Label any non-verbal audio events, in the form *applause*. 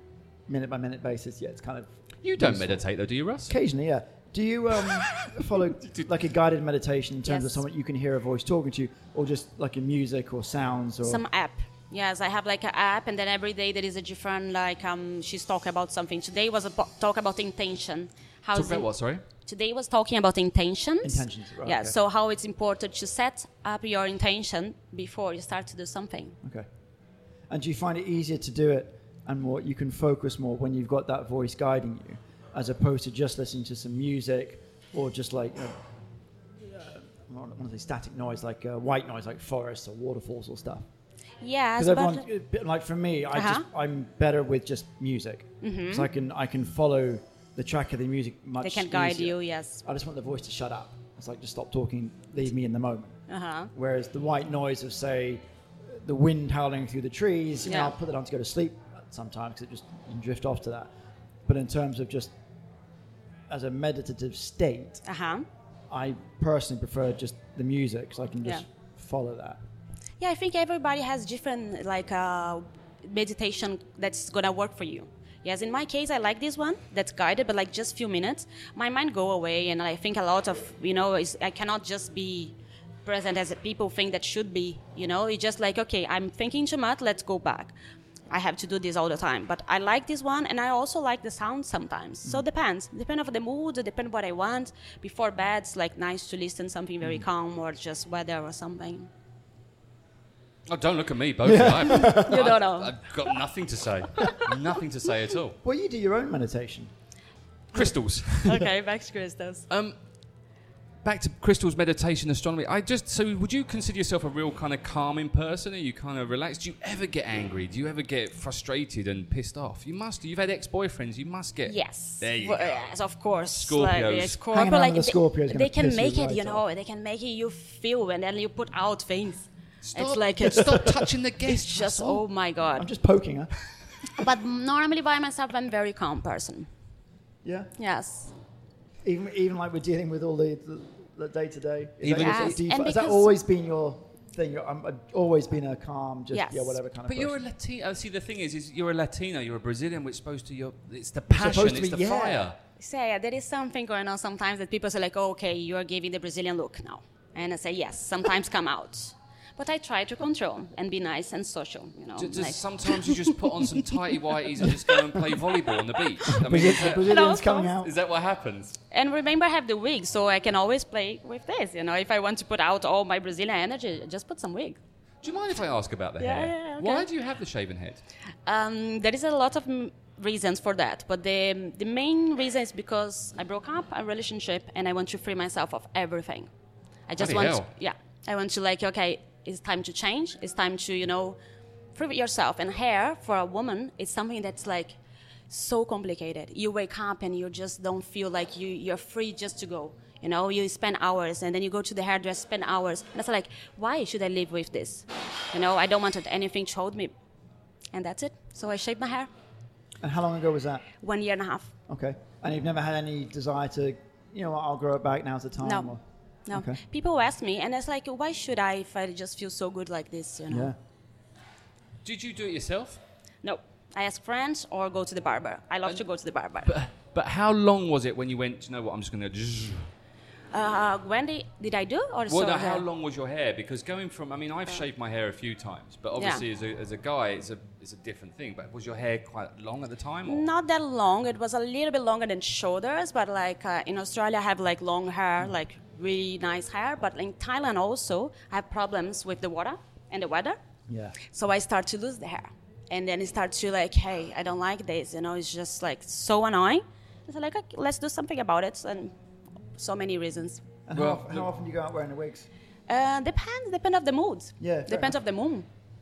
minute-by-minute basis, yeah, it's kind of You don't meditate though, do you, Russ? occasionally, yeah. Do you um, follow like a guided meditation in terms of Yes. someone you can hear a voice talking to you, or just like in music or sounds or some app. Yes, I have like an app, and then every day there is a different like um she's talking about something. Today was a po- talk about intention. How's Talk about what? Sorry. today was talking about intentions. Intentions, right, yeah. okay. So how it's important to set up your intention before you start to do something. Okay. And do you find it easier to do it and more you can focus more when you've got that voice guiding you as opposed to just listening to some music or just like you know, uh, I don't want to say static noise, like uh, white noise, like forests or waterfalls or stuff. Yes, Because but everyone, a bit like for me, I Uh-huh. Mm-hmm. just I'm better with just music, so I can I can follow the track of the music much. they can guide easier. you. Yes. I just want the voice to shut up. It's like just stop talking, leave me in the moment. Uh huh. Whereas the white noise of say the wind howling through the trees, you know, Yeah. I'll put that on to go to sleep sometimes because it just you can drift off to that. But in terms of just as a meditative state, Uh huh. I personally prefer just the music, so I can just Yeah. follow that. Yeah, I think everybody has different like uh, meditation that's gonna work for you. Yes, in my case, I like this one that's guided, but like just few minutes, my mind go away, and I think a lot of you know is I cannot just be present as people think that should be. You know, it's just like okay, I'm thinking too much. Let's go back. I have to do this all the time, but I like this one, and I also like the sound sometimes. So depends, depend of the mood, depend what I want. Before bed, it's like nice to listen something very calm or just weather or *laughs* something. Oh, don't look at me, *laughs* both. I, you don't know. I've got nothing to say. nothing to say at all. Well, you do your own meditation. Crystals. *laughs* okay, back to crystals. Um, back to crystals, meditation, astronomy. I just so would you consider yourself a real kind of calming person? Are you kind of relaxed? Do you ever get angry? Do you ever get frustrated and pissed off? You must. do. You've had ex-boyfriends. You must get. Yes. There you Well, go. Yes, of course. Scorpios. Like, yeah, Scorpio, Hanging around like with a they- Scorpio is they, gonna can piss you make it, right you off. know, they can make it you feel and then you put out things. Stop, It's like *laughs* it's stop touching the *laughs* it's guests. just Russell. oh my I'm god. just poking her. *laughs* But normally by myself I'm very calm person. Yeah. Yes. Even even like we're dealing with all the the- the day to day. Is Even- that, your Yes, default- and has that because- always been your thing? Your, I'm, I've always been a calm, just Yes. yeah, whatever kind of. But person. *laughs* you're a Latino. See, the thing is, is you're a Latino. You're a Brazilian. Which supposed to your. It's the passion. supposed to It's be- the yeah. fire. So yeah, there is something going on sometimes that people say like, oh, okay, you are giving the Brazilian look now. And I say yes, sometimes come out. But I try to control and be nice and social, you know. Ju- just like- sometimes you just put on *laughs* some tighty whiteys and just go and play volleyball on the beach. I mean, Brazil- is that- Brazilians Hello? coming out. is that what happens? And remember, I have the wig, so I can always play with this. You know, if I want to put out all my Brazilian energy, just put some wig. Do you mind if I ask about the Yeah, hair? yeah, yeah, okay. Why do you have the shaven head? Um, there is a lot of mm, reasons for that, but the the main reason is because I broke up a relationship and I want to free myself of everything. I just want, Bloody hell. yeah, I want to like, okay, it's time to change. It's time to you know, free yourself. And hair for a woman is something that's like so complicated. You wake up and you just don't feel like you you're free just to go. You know, you spend hours and then you go to the hairdresser, spend hours. And it's like, why should I live with this? You know, I don't want anything to hold me and that's it. So I shaved my hair And how long ago was that? one year and a half. Okay. And you've never had any desire to, you know, what, I'll grow it back. Now's the time. Oh, No. Or, No, Okay. people ask me, and it's like, why should I if I just feel so good like this? You know? yeah. Did you do it yourself? No, I ask friends or go to the barber. I love to go to the barber. But, but how long was it when you went, "Do you know what, I'm just going to. Uh, when did, did I do or Well, so no, how the- long was your hair? Because going from, I mean, I've shaved my hair a few times, but obviously as, a, as a guy, it's a, it's a different thing. But was your hair quite long at the time? Or? Not that long. It was a little bit longer than shoulders, but like uh, in Australia, I have like long hair, Mm. like really nice hair. But in Thailand also, I have problems with the water and the weather. Yeah. So I start to lose the hair. And then it starts to like, hey, I don't like this. You know, it's just like so annoying. It's like, okay, let's do something about it. And so many reasons. And Well, how, of- look- how often do you go out wearing the wigs? Uh, depends, depend of the mood. Yeah, fair Depends enough. of the moon